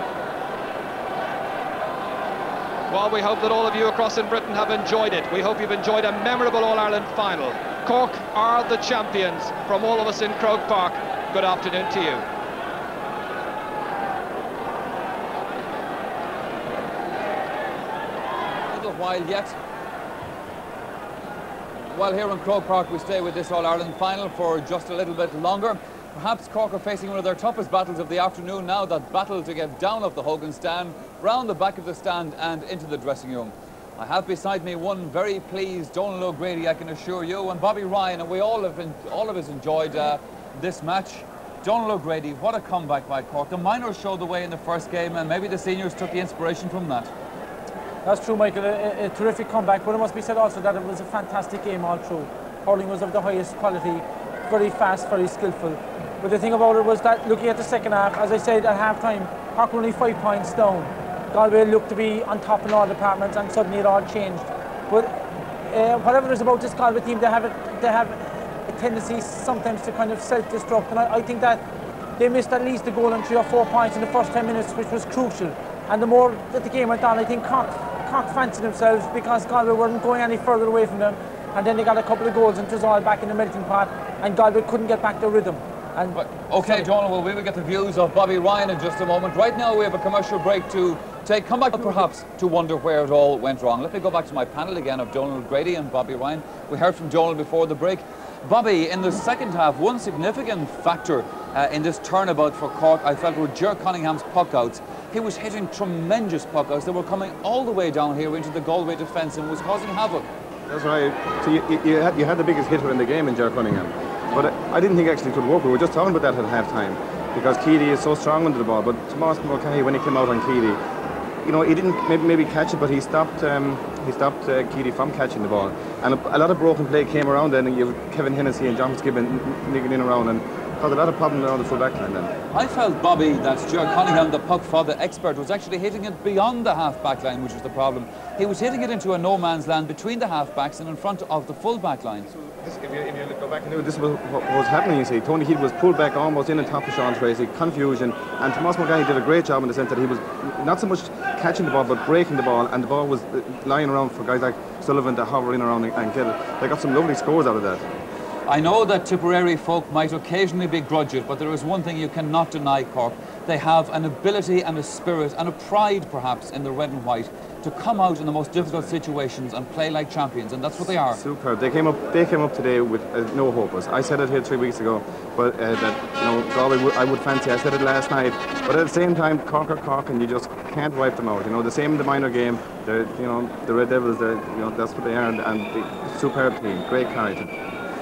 Well, we hope that all of you across in Britain have enjoyed it. We hope you've enjoyed a memorable All-Ireland final. Cork are the champions. From all of us in Croke Park, good afternoon to you. A little while yet. While here in Croke Park we stay with this All-Ireland final for just a little bit longer. Perhaps Cork are facing one of their toughest battles of the afternoon now, that battle to get down off the Hogan stand, round the back of the stand and into the dressing room. I have beside me one very pleased Donald O'Grady, I can assure you, and Bobby Ryan, and we all have been, all of us enjoyed uh, this match. Donald O'Grady, what a comeback by Cork. The minors showed the way in the first game, and maybe the seniors took the inspiration from that. That's true, Michael. A, a, terrific comeback, but it must be said also that it was a fantastic game all through. Hurling was of the highest quality, very fast, very skillful. But the thing about it was that looking at the second half, as I said at half time, Cork were only five points down. Galway looked to be on top in all departments, and suddenly it all changed. But uh, whatever is about this Galway team, they have a, they have a tendency sometimes to kind of self-destruct, and I, I think that they missed at least a goal and three or four points in the first 10 minutes, which was crucial. And the more that the game went on, I think Cork, Cork fancied themselves because Galway weren't going any further away from them. And then they got a couple of goals and it was all back in the melting pot, and Galway couldn't get back their rhythm. And But, okay, Donald, well, we will get the views of Bobby Ryan in just a moment. Right now, we have a commercial break to take. Come back, perhaps, to wonder where it all went wrong. Let me go back to my panel again of Donald Grady and Bobby Ryan. We heard from Donald before the break. Bobby, in the second half, one significant factor uh, in this turnabout for Cork, I felt, were Ger Cunningham's puckouts. He was hitting tremendous puck outs. They were coming all the way down here into the Galway defence and was causing havoc. That's right. So you, you, had, you had the biggest hitter in the game in Ger Cunningham. But I, didn't think actually it could work. We were just talking about that at halftime because Keady is so strong under the ball. But Tomas Mulcahy, when he came out on Keady, you know, he didn't maybe, maybe catch it, but he stopped um, he stopped uh, from catching the ball. And a, a lot of broken play came around then, and you have Kevin Hennessy and John Fitzgibbon nigging in around and caused a lot of problems around the full back line then. I felt, Bobby, that Stuart Cunningham, the puck father expert, was actually hitting it beyond the half back line, which was the problem. He was hitting it into a no man's land between the half backs and in front of the full back line. This, if, you, if you go back and do it, this was what was happening, you see. Tony Heath was pulled back almost in on top of Sean Treacy, confusion, and Tomas Mulcahy did a great job in the sense that he was not so much catching the ball, but breaking the ball, and the ball was uh, lying around for guys like Sullivan to hover in around and, and get it. They got some lovely scores out of that. I know that Tipperary folk might occasionally begrudge it, but there is one thing you cannot deny Cork. They have an ability and a spirit and a pride, perhaps, in the red and white to come out in the most difficult situations and play like champions, and that's what they are. Superb. They came up. They came up today with uh, no hopers. I said it here three weeks ago, but uh, that you know Galway I would fancy. I said it last night, but at the same time, Cork Cork, and you just can't wipe them out. You know the same in the minor game. They're, you know the Red Devils. You know that's what they are, and, and the superb team, great character.